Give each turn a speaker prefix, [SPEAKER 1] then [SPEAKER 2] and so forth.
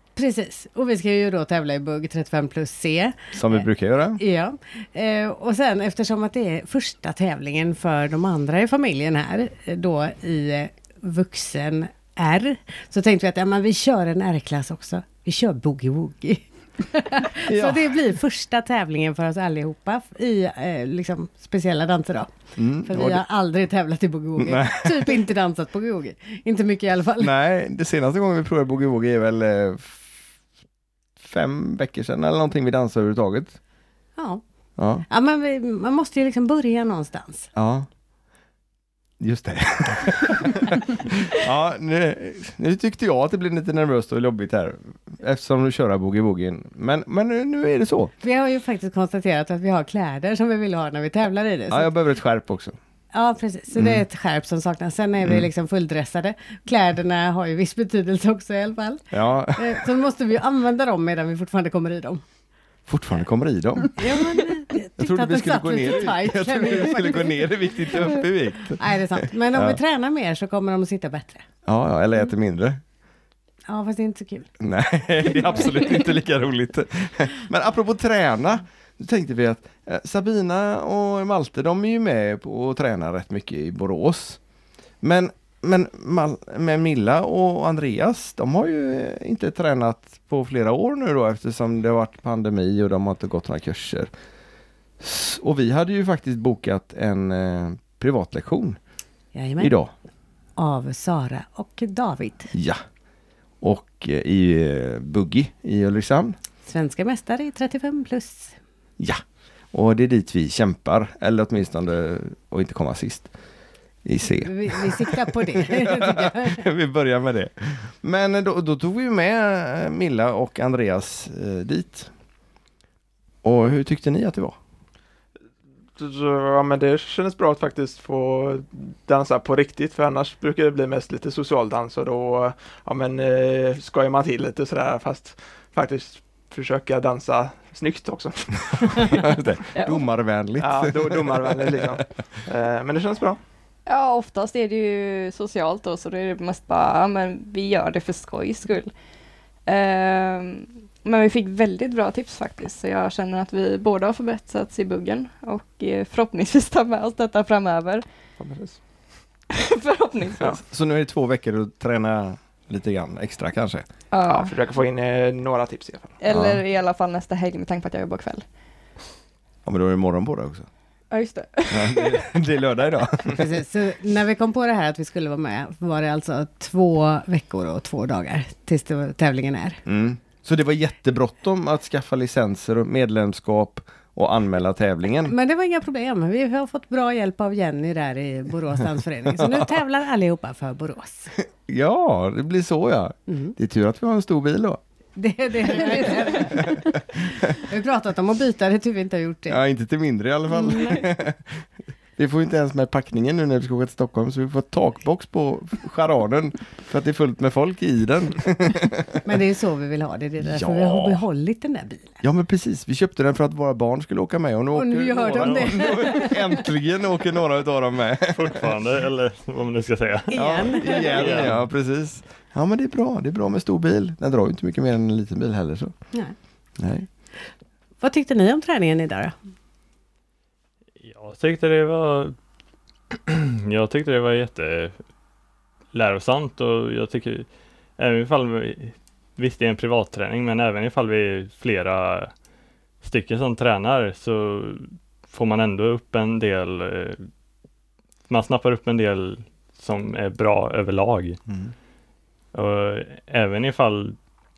[SPEAKER 1] Precis, och vi ska ju då tävla i bugg 35 plus C.
[SPEAKER 2] som vi brukar göra.
[SPEAKER 1] Ja, eh, och sen eftersom att det är första tävlingen för de andra i familjen här, eh, då i eh, vuxen R, så tänkte vi att ja, men vi kör en R-klass också. Vi kör boogie-woogie.
[SPEAKER 2] Ja.
[SPEAKER 1] Så det blir första tävlingen för oss allihopa i eh, liksom, speciella danser då.
[SPEAKER 2] Mm,
[SPEAKER 1] För
[SPEAKER 2] och
[SPEAKER 1] vi
[SPEAKER 2] det-
[SPEAKER 1] har aldrig tävlat i boogie-woogie. Typ inte dansat boogie-woogie. Inte mycket i alla fall.
[SPEAKER 2] Nej, det senaste gången vi provade boogie woogie är väl eh, f- fem veckor sedan eller någonting vi dansade överhuvudtaget.
[SPEAKER 1] Ja.
[SPEAKER 2] Ja.
[SPEAKER 1] ja, men vi, man måste ju liksom börja någonstans.
[SPEAKER 2] ja. Just det. ja, nu, nu tyckte jag att det blev lite nervöst och jobbigt här. Eftersom du kör boogie-boogien. Men, men nu, nu är det så.
[SPEAKER 1] Vi har ju faktiskt konstaterat att vi har kläder som vi vill ha när vi tävlar i det. Så
[SPEAKER 2] Ja, jag behöver ett skärp också.
[SPEAKER 1] Ja, precis. Så det
[SPEAKER 2] Mm.
[SPEAKER 1] är ett skärp som saknas. Sen är vi liksom fulldressade. Kläderna har ju viss betydelse också i alla fall.
[SPEAKER 2] Ja,
[SPEAKER 1] Eh, Så måste vi ju använda dem medan vi fortfarande kommer i dem.
[SPEAKER 2] fortfarande kommer i dem.
[SPEAKER 1] Ja, men,
[SPEAKER 2] Jag trodde vi skulle gå ner i vikt. Jag trodde vi skulle gå ner i vikt, inte upp i vikt.
[SPEAKER 1] Nej, det är sant. Men om
[SPEAKER 2] Ja.
[SPEAKER 1] vi tränar mer så kommer de att sitta bättre.
[SPEAKER 2] Ja, ja, eller äter mindre.
[SPEAKER 1] Ja, fast det är inte så kul.
[SPEAKER 2] Nej, det är absolut inte lika roligt. Men apropå träna, då tänkte vi att eh, Sabina och Malte, de är ju med på att träna rätt mycket i Borås. Men, men Mal- med Milla och Andreas, de har ju eh, inte tränat på flera år nu då eftersom det har varit pandemi och de har inte gått några kurser. S- Och vi hade ju faktiskt bokat en eh, privatlektion
[SPEAKER 1] Jajamän.
[SPEAKER 2] idag.
[SPEAKER 1] Av Sara och David.
[SPEAKER 2] Ja. Och eh, i eh, Buggy i Ulricehamn.
[SPEAKER 1] Svenska mästare i 35 plus.
[SPEAKER 2] Ja, och det är dit vi kämpar, eller åtminstone att inte komma sist i C.
[SPEAKER 1] Vi, vi siktar på det. tycker jag.
[SPEAKER 2] vi börjar med det. Men då, då tog vi med eh, Milla och Andreas eh, dit. Och hur tyckte ni att det var?
[SPEAKER 3] Ja men det kändes bra att faktiskt få dansa på riktigt för annars brukar det bli mest lite socialdans och då ja men eh, skojar man till lite sådär fast faktiskt försöka dansa snyggt också.
[SPEAKER 2] Det, Domarvänligt.
[SPEAKER 3] Ja, då domarvänligt liksom. Eh, men det känns bra.
[SPEAKER 4] Ja, oftast är det ju socialt då, så då är det mest bara, ja, men vi gör det för skojs skull. Ehm, men vi fick väldigt bra tips faktiskt, så jag känner att vi båda har förbättrats i buggen och eh, förhoppningsvis tar med oss detta framöver. förhoppningsvis.
[SPEAKER 3] Ja.
[SPEAKER 2] Så nu är det två veckor att träna lite grann extra kanske.
[SPEAKER 3] Ja,
[SPEAKER 4] Ja.
[SPEAKER 3] försöka få in eh, några tips i alla fall.
[SPEAKER 4] Eller
[SPEAKER 2] Ja.
[SPEAKER 4] i alla fall nästa helg med tanke på att jag jobbar kväll.
[SPEAKER 2] Ja men då är det morgon på det också.
[SPEAKER 4] Ja, just det.
[SPEAKER 2] Ja, det, det är lördag idag.
[SPEAKER 1] Precis. Så när vi kom på det här att vi skulle vara med var det alltså två veckor och två dagar tills det var- tävlingen är.
[SPEAKER 2] Mm. Så det var jättebråttom att skaffa licenser och medlemskap och anmäla tävlingen.
[SPEAKER 1] Mm. Men det var inga problem. Vi har fått bra hjälp av Jenny där i Borås dansförening. Så nu tävlar allihopa för Borås.
[SPEAKER 2] Ja, det blir så ja.
[SPEAKER 1] Mm.
[SPEAKER 2] Det är tur att vi har en stor bil då.
[SPEAKER 1] Det, det, det, Vi har pratat om att byta, det är tur vi inte har gjort det. Mm,
[SPEAKER 2] Ja, inte till mindre i alla fall. vi får ju inte ens med packningen nu när vi ska åka till Stockholm, så vi får takbox på charaden för att det är fullt med folk i den.
[SPEAKER 1] Men det är så vi vill ha det. Det är därför
[SPEAKER 2] Ja.
[SPEAKER 1] vi har behållit den där bilen.
[SPEAKER 2] Ja, men precis. Vi köpte den för att våra barn skulle åka med och nu,
[SPEAKER 1] Och nu
[SPEAKER 2] åker
[SPEAKER 1] gör
[SPEAKER 2] några,
[SPEAKER 1] de det.
[SPEAKER 2] Äntligen åker några utav dem med.
[SPEAKER 5] fortfarande, eller vad man nu ska säga.
[SPEAKER 1] Igen.
[SPEAKER 2] Ja, igen,
[SPEAKER 5] Igen.
[SPEAKER 2] ja precis. Ja, men det är bra. Det är bra med stor bil. Den drar ju inte mycket mer än en liten bil heller så.
[SPEAKER 1] Nej.
[SPEAKER 2] Nej.
[SPEAKER 1] Vad tyckte ni om träningen idag då?
[SPEAKER 5] Jag tyckte det var Jag tyckte det var jätte lärosamt och jag tycker även ifall vi, visst det är en privatträning men även ifall vi är flera stycken som tränar så får man ändå upp en del eh, man snappar upp en del som är bra överlag. Och även ifall